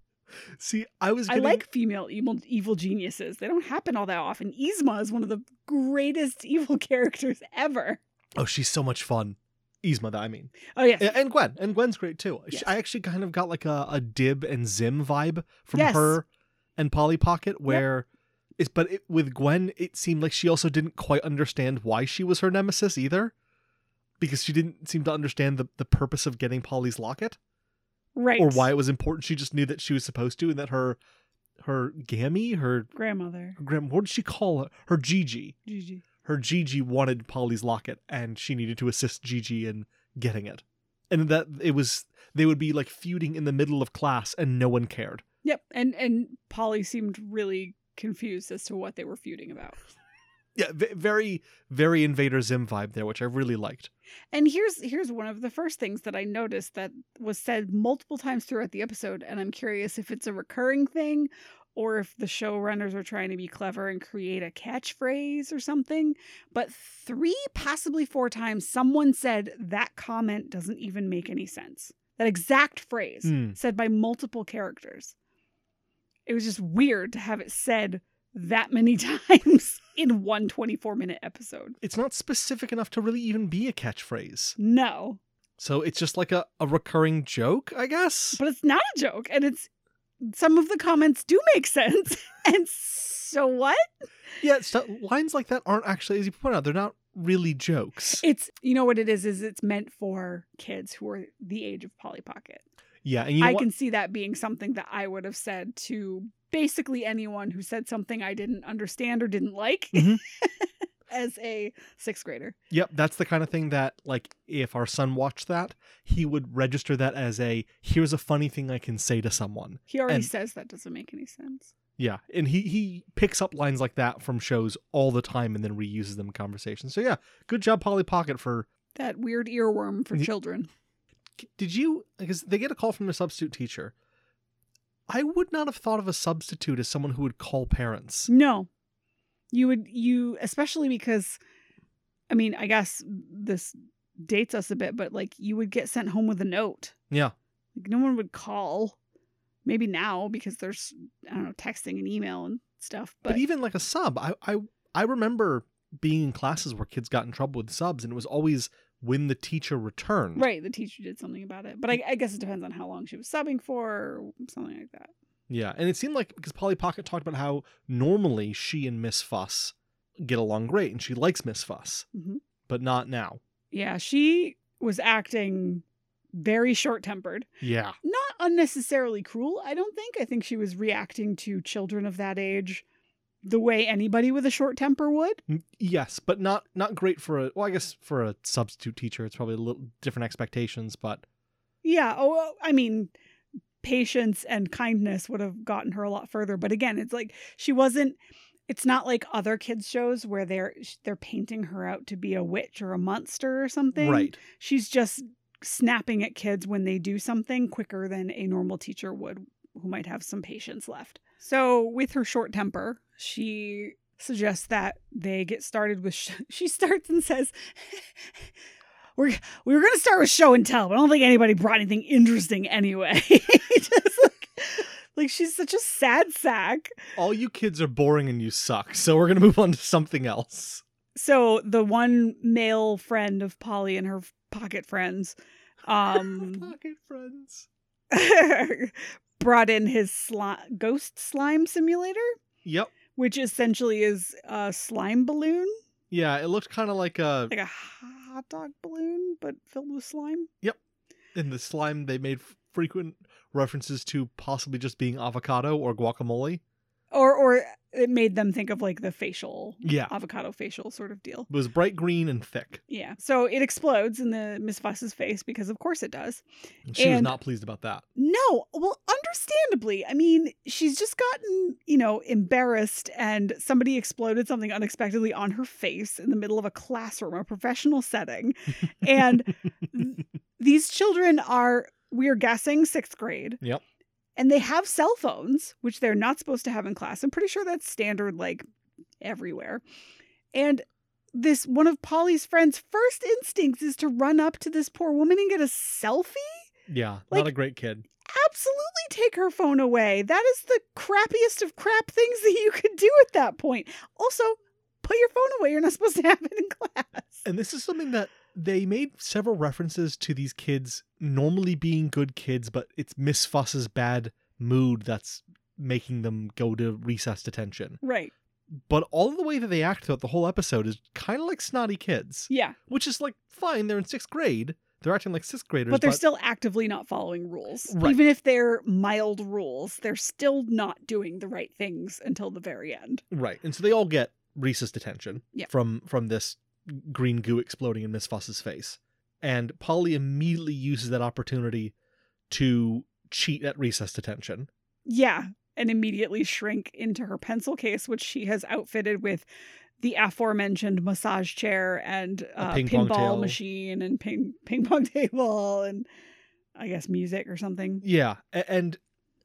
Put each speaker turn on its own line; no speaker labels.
See, I was
I
getting,
like female evil, evil geniuses, they don't happen all that often. Yzma is one of the greatest evil characters ever.
oh, she's so much fun. Yzma, that I mean.
Oh, yes.
A- And Gwen. And Gwen's great too. She-
Yes.
I actually kind of got like a, a Dib and Zim vibe from
Yes.
her and Polly Pocket, where it's, but it, with Gwen, it seemed like she also didn't quite understand why she was her nemesis either. Because she didn't seem to understand the, the purpose of getting Polly's locket
Right.
or why it was important. She just knew that she was supposed to and that her her Gammy, her,
Grandmother.
her grand, what did she call her? Her Gigi.
Gigi.
Her Gigi wanted Polly's locket, and she needed to assist Gigi in getting it. And that it was they would be like feuding in the middle of class, and no one cared.
Yep. And and Polly seemed really confused as to what they were feuding about.
Yeah, v- very very Invader Zim vibe there, which I really liked.
And here's here's one of the first things that I noticed that was said multiple times throughout the episode, and I'm curious if it's a recurring thing or if the showrunners are trying to be clever and create a catchphrase or something. But three, possibly four times, someone said that comment doesn't even make any sense. That exact phrase
Hmm.
said by multiple characters. It was just weird to have it said that many times in one 24 minute episode.
It's not specific enough to really even be a catchphrase,
No.
so it's just like a, a recurring joke, I guess.
but it's not a joke and it's some of the comments do make sense and so what
Yeah, stu- lines like that aren't actually, as you point out, they're not really jokes.
it's you know what it is is it's meant for kids who are the age of polly pocket
yeah, and you know
i
what?
can see that being something that i would have said to basically anyone who said something i didn't understand or didn't like
Mhm.
as a sixth grader
Yep, that's the kind of thing that, like, if our son watched that, he would register that as a here's a funny thing I can say to someone.
he already
And-
says that doesn't make any sense
Yeah, and he he picks up lines like that from shows all the time and then reuses them in conversation. So yeah, good job, Polly Pocket. For
that weird earworm for
Ye-
children
did you because they get a call from a substitute teacher. I would not have thought of a substitute as someone who would call parents.
No. You would you especially because I mean, I guess this dates us a bit, but like you would get sent home with a note.
Yeah,
Like no one would call. Maybe now because there's I don't know, texting and email and stuff,
but,
but,
even like a sub, I, I I remember being in classes where kids got in trouble with subs, and it was always when the teacher returned.
right, the teacher did something about it. But I, I guess it depends on how long she was subbing for or something like that.
Yeah, and it seemed like because Polly Pocket talked about how normally she and Miss Fuss get along great, and she likes Miss Fuss,
Mhm.
but not now.
Yeah, she was acting very short tempered.
Yeah,
not unnecessarily cruel, I don't think. I think she was reacting to children of that age the way anybody with a short temper would.
Mm, yes, but not not great for a. Well, I guess for a substitute teacher, it's probably a little different expectations, but
Yeah, oh, well, I mean, patience and kindness would have gotten her a lot further, but again, it's like she wasn't it's not like other kids shows where they're they're painting her out to be a witch or a monster or something.
right.
She's just snapping at kids when they do something quicker than a normal teacher would, who might have some patience left. So, with her short temper, she suggests that they get started with. Sh- she starts and says, "We're we were going to start with show and tell, but I don't think anybody brought anything interesting anyway." just like, like she's such a sad sack.
All you kids are boring and you suck, so we're gonna move on to something else.
so the one male friend of Polly and her f- pocket friends um
Pocket friends.
brought in his sli- ghost slime simulator
Yep.
which essentially is a slime balloon
Yeah, it looked kind of like uh, a
like a hot dog balloon but filled with slime
in the slime they made f- frequent references to possibly just being avocado or guacamole.
or or it made them think of like the facial
Yeah.
avocado facial sort of deal
It was bright green and thick.
yeah so it explodes in the miss Fuss's face because of course it does
She was
And-
not pleased about that.
No, well, understandably. I mean, she's just gotten, you know, embarrassed and somebody exploded something unexpectedly on her face in the middle of a classroom, a professional setting. And these children are, we're guessing, sixth grade.
Yep.
And they have cell phones, which they're not supposed to have in class. I'm pretty sure that's standard, like everywhere. And this one of Polly's friends' first instincts is to run up to this poor woman and get a selfie
yeah,
like-
not a great kid.
absolutely take her phone away. That is the crappiest of crap things that you could do at that point. Also, put your phone away. You're not supposed to have it in class.
And this is something that they made several references to these kids normally being good kids, but it's Miss Fuss's bad mood that's making them go to recess detention.
Right.
But all the way that they act throughout the whole episode is kind of like snotty kids,
Yeah.
which is like fine, they're in sixth grade. They're acting like sixth graders,
but they're still actively not following rules.
Right.
Even if they're mild rules, they're still not doing the right things until the very end.
right. And so they all get Reese's detention
Yeah.
from from this green goo exploding in Miss Fuss's face, and Polly immediately uses that opportunity to cheat at recess detention.
Yeah, and immediately shrink into her pencil case, which she has outfitted with the aforementioned massage chair and
A
uh,
ping pong
pinball
tail.
machine and ping ping pong table and I guess music or something.
Yeah, a- and